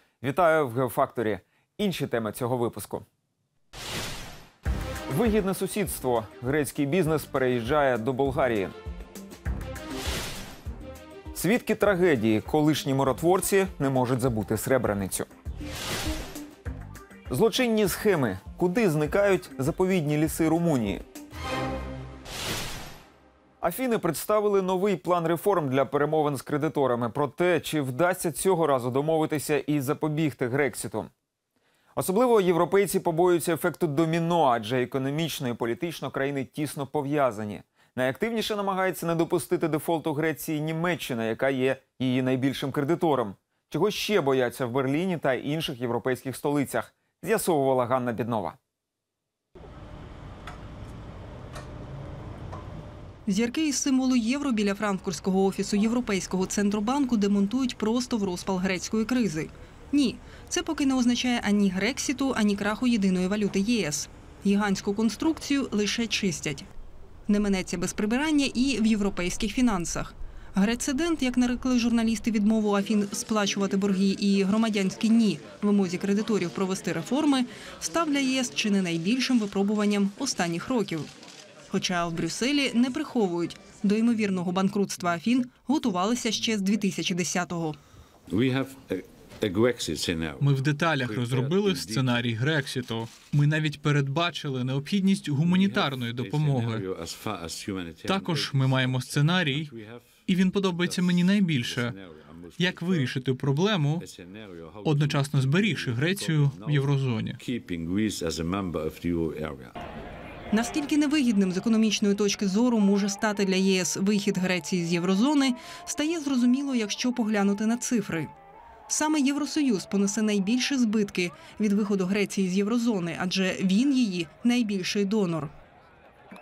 Вітаю в Геофакторі. Інші теми цього випуску. Вигідне сусідство. Грецький бізнес переїжджає до Болгарії. Свідки трагедії. Колишні миротворці не можуть забути Сребреницю. Злочинні схеми. Куди зникають заповідні ліси Румунії? Афіни представили новий план реформ для перемовин з кредиторами про те, чи вдасться цього разу домовитися і запобігти Грексіту. Особливо європейці побоюються ефекту доміно, адже економічно і політично країни тісно пов'язані. Найактивніше намагається не допустити дефолту Греції Німеччина, яка є її найбільшим кредитором. Чого ще бояться в Берліні та інших європейських столицях, з'ясовувала Ганна Біднова. Зірки із символу євро біля франкфуртського офісу Європейського центробанку демонтують просто в розпал грецької кризи. Ні, це поки не означає ані Грексіту, ані краху єдиної валюти ЄС. Гігантську конструкцію лише чистять. Не минеться без прибирання і в європейських фінансах. Грецидент, як нарекли журналісти відмову Афін сплачувати борги і громадянські ні вимозі кредиторів провести реформи, став для ЄС чи не найбільшим випробуванням останніх років. Хоча в Брюсселі не приховують до ймовірного банкрутства Афін готувалися ще з 2010-го. We have a, a Grexit scenario. Ми в деталях розробили сценарій Грексіту. Ми навіть передбачили необхідність гуманітарної допомоги. Також ми маємо сценарій, і він подобається мені найбільше. Як вирішити проблему, одночасно зберігши Грецію в єврозоні? Наскільки невигідним з економічної точки зору може стати для ЄС вихід Греції з єврозони, стає зрозуміло, якщо поглянути на цифри. Саме Євросоюз понесе найбільші збитки від виходу Греції з єврозони, адже він її найбільший донор.